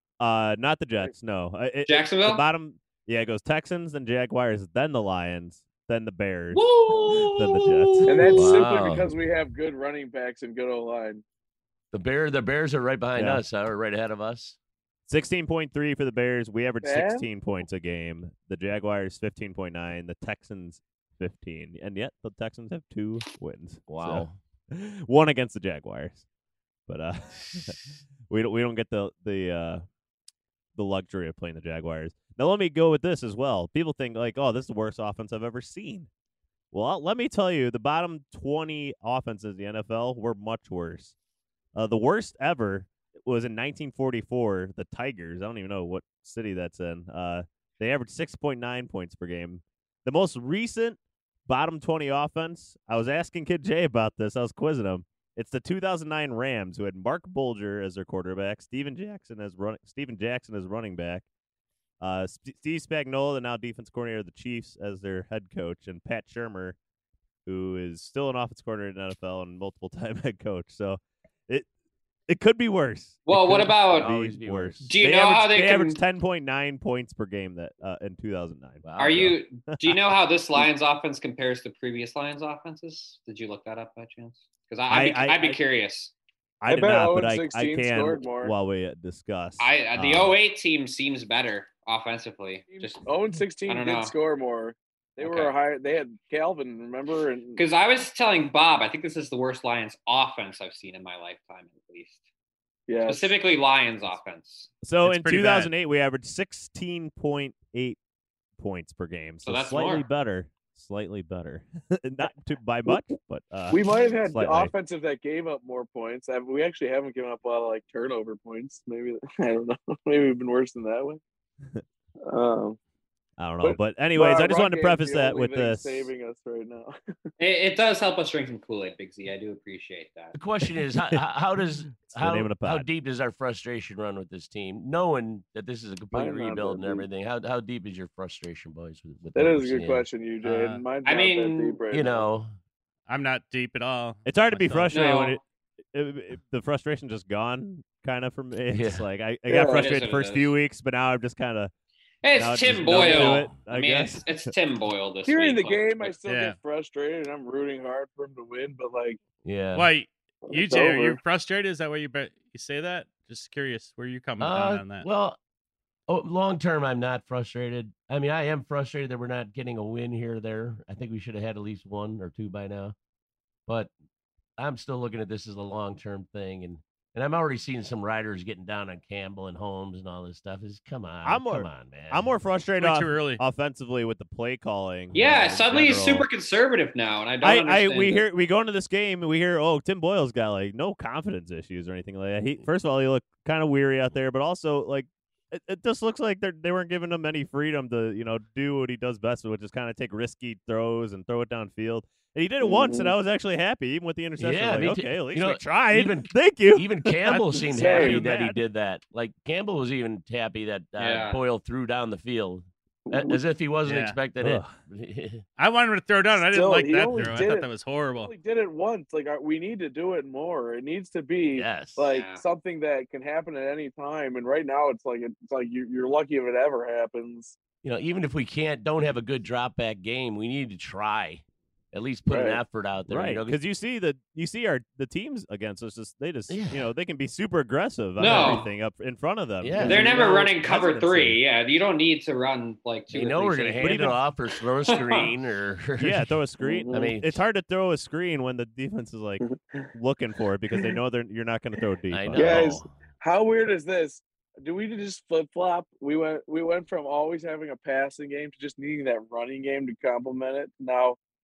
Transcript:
Uh, not the Jets. No. Uh, it- it- Jacksonville? The bottom. Yeah, it goes Texans, then Jaguars, then the Lions, then the Bears. Woo! Then the Jets. And that's simply Wow. because we have good running backs and good O line. The bear. The Bears are right behind Yeah. us, huh, or right ahead of us. Sixteen point three for the Bears. We average Yeah. sixteen points a game. The Jaguars fifteen point nine. The Texans fifteen. And yet the Texans have two wins. So, Wow. one against the Jaguars. But uh we don't we don't get the the uh the luxury of playing the Jaguars. Now let me go with this as well. People think like, oh, this is the worst offense I've ever seen. Well, let me tell you, the bottom twenty offenses in the NFL were much worse. Uh, the worst ever was in 1944. The Tigers. I don't even know what city that's in. Uh, they averaged 6.9 points per game. The most recent bottom 20 offense. I was asking Kid Jay about this. I was quizzing him. It's the 2009 Rams who had Mark Bulger as their quarterback, Steven Jackson as running Steven Jackson as running back, uh, St- Steve Spagnuolo, the now defense coordinator of the Chiefs, as their head coach, and Pat Shermer, who is still an offense coordinator in the NFL and multiple time head coach. So it it could be worse. It Well, what could about- be Always be worse. Oh, Do you they know averaged, how they can- averaged 10.9 points per game that uh, in 2009? Wow. Are you? Do you know how this Lions offense compares to previous Lions offenses? Did you look that up by chance? Because I'd, I- be- I- I'd be I- curious. I, I did bet not, Owen but I, I 16 can scored more. while we uh, discuss. I uh, the um, 08 team seems better offensively. Just mm, Owen 16 I oh did don't know. score more. They were Okay. a higher. They had Calvin, remember? And because I was telling Bob, I think this is the worst Lions offense I've seen in my lifetime, at least. yeah, Specifically, Lions offense. So It's in pretty bad. 2008, we averaged 16.8 points per game. So, So that's slightly more. better. Slightly better. Not too, by much, but. Uh, we might have had slightly. offensive that gave up more points. I- We actually haven't given up a lot of like turnover points. Maybe I don't know. Maybe we've been worse than that way. Um, I don't know. but- But, anyways, but I our just run wanted to game's preface the that only with thing this. Oh, saving us right now. It, it does help us drink some Kool Aid, Big Z. I do appreciate that. The question is, how, how does It's the how, name of the how pod. deep does our frustration run with this team, knowing that this is a complete Might not rebuild and that deep. everything? How how deep is your frustration, boys? With, with That what is we're a good seeing? question, you Jay. Uh, Mine's I not that mean, deep right You now. know, I'm not deep at all. It's hard to be myself. frustrated when No. it, it- it- the frustration just gone kind of from me. It's Yeah. just like I, I Yeah. It got is frustrated what the it first is. few weeks, but now I'm just kind of. Hey, It's Now just Tim don't do Boyle. it, I I, mean, it's- guess. it's, Tim Boyle this During the week, but- game, I but- still yeah. get frustrated, and I'm rooting hard for him to win. But like, yeah. Why, you it's Jay, are over. you frustrated? Is that why you bet you say that? Just curious where you're coming down Uh, on that. Well, oh, long term, I'm not frustrated. I mean, I am frustrated that we're not getting a win here or there. I think we should have had at least one or two by now. But I'm still looking at this as a long term thing, and and I'm already seeing some riders getting down on Campbell and Holmes and all this stuff. Is come on, I'm come more- on, man. I'm more frustrated Way off- too early. offensively with the play calling. uh, yeah, in suddenly he's general. super conservative now, and I don't. I, I understand we it. hear we go into this game and we hear oh Tim Boyle's got like no confidence issues or anything like that. Mm. He first of all he looked kind of weary out there, but also like it, it just looks like they they weren't giving him any freedom to you know do what he does best, which is kind of take risky throws and throw it downfield. And he did it once, and I was actually happy even with the interception. Mm. Yeah, I'm me like, too. okay, at least know, we tried. even- e, Thank you. even Campbell seemed sorry, happy that he Matt. did that. Like Campbell was even happy that uh, Yeah. Boyle threw down the field uh, a- as if he wasn't Yeah. expecting Ugh. it. I wanted him to throw down. I didn't Still, like he that only throw. I did thought it- that was we horrible. only did it once. Like, I- we need to do it more. It needs to be yes, like Yeah. something that can happen at any time. And right now, it's like it's like you, you're lucky if it ever happens. you know, even if we can't, don't have a good drop back game, we need to try. at least put an Right. effort out there. right? You know, Because you see the you see our the teams against us. Just they just Yeah. you know they can be super aggressive on No. everything up in front of them. Yeah. because They're you never know running that's cover what it's three. Yeah, you don't need to run like two. you or know three we're gonna safeties. hand it off or throw a screen or in. Yeah, throw a screen. I mean, It's hard to throw a screen when the defense is like looking for it because they know they're you're not going to throw deep. I on know. it. Guys, How weird is this? Do we just flip flop? We went we went from always having a passing game to just needing that running game to complement it. Now